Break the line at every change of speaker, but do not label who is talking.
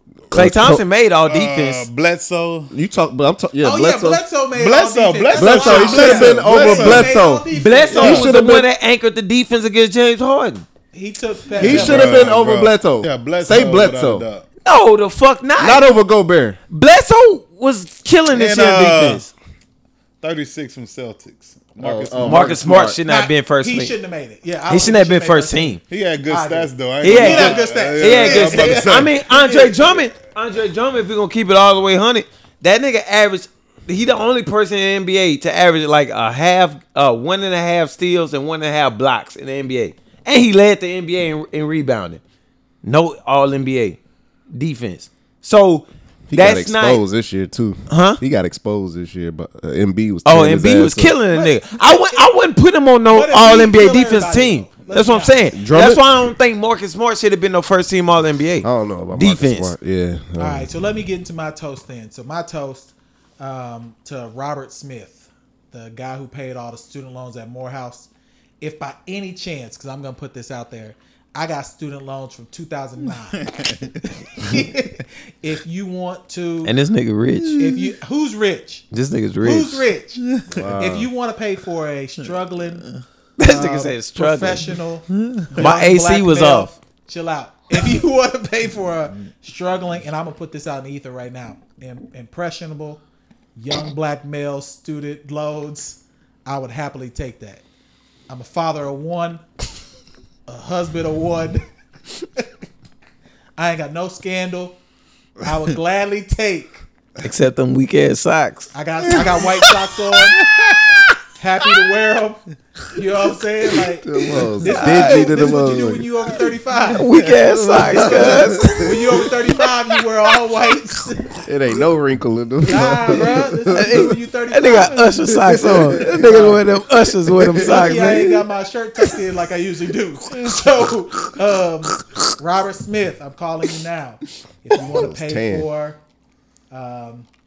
Clay
Uh,
Thompson
Co-
made all
Uh,
defense.
Bledsoe.
You talk, but I'm talking. Yeah,
Oh
Bledsoe.
yeah, Bledsoe made
Bledsoe,
all defense.
Bledsoe,
That's
he
all
should've
I'm saying.
been over
made all
Bledsoe.
defense.
Bledsoe
He
was
should've
the
been-
one that anchored the defense against James Harden.
He took that.
He
that-
should have been
Bruh,
over
bruh.
Bledsoe.
Yeah, Bledsoe.
Say
without a
Bledsoe.
doubt.
No, the fuck not.
Not over Gobert.
Bledsoe was killing this
And,
year
uh,
defense.
36 from Celtics. Marcus.
Oh, oh.
Smart.
Marcus Smart should not
Nah,
have been first
He
team.
shouldn't have made it. Yeah, I
He
don't
shouldn't have
think
been
he should
first
made
team.
He had good
I do.
stats though. I ain't
He
gonna
had
lie.
good
stats.
Yeah,
He had
yeah,
good
I'm about to
stats.
say.
I mean, Andre Drummond, Andre Drummond, if we're gonna keep it all the way hundred, that nigga averaged. He the only person in the NBA to average like a half, uh, one and a half steals and one and a half blocks in the NBA, and he led the NBA in, in rebounding. No All NBA defense. So
He got
that's not.
exposed this year too. Huh? He got exposed this year, but uh, MB was.
Oh,
tearing his
MB was
ass up.
killing a nigga. I wouldn't, I wouldn't put him on no
But if
All
he
NBA
kill
defense
everybody,
team.
though,
That's what I'm
let's be
saying.
Drummond-
That's why I don't think Marcus Smart should have been no first team All NBA.
I
Oh.
don't know about
defense.
Marcus Smart. Yeah. uh,
All right, so let me get into my toast then. So my toast um, to Robert Smith, the guy who paid all the student loans at Morehouse. If by any chance, because I'm going to put this out there, I got student loans from 2009. if you want to,
And this nigga rich.
if you, who's rich?
This nigga's rich.
Who's rich? If you want to pay for a struggling
This nigga says struggling.
Uh, professional.
My
young
AC
black
was
male.
off.
Chill out. If you want to pay for a struggling, and I'm gonna put this out in the ether right now, Im- impressionable young black male student loads, I would happily take that. I'm a father of one, a husband of one. I ain't got no scandal. I would gladly take.
Except them weak ass socks.
I got I got white socks on. Happy to wear them. You know what I'm saying? Like
the most
this,
dingy to
this
the
is what you do
most.
when you over 35.
Weak ass socks, cuz.
when you over 35, you wear all whites.
It ain't no wrinkle in them.
Nah, bro. This is when you
That
35.
nigga got Usher socks on. That nigga wear them Ushers with them socks,
Lucky I ain't
man.
got my shirt tucked in like I usually do. So, um, Robert Smith, I'm calling you now. If you want to pay
tan.
for, um,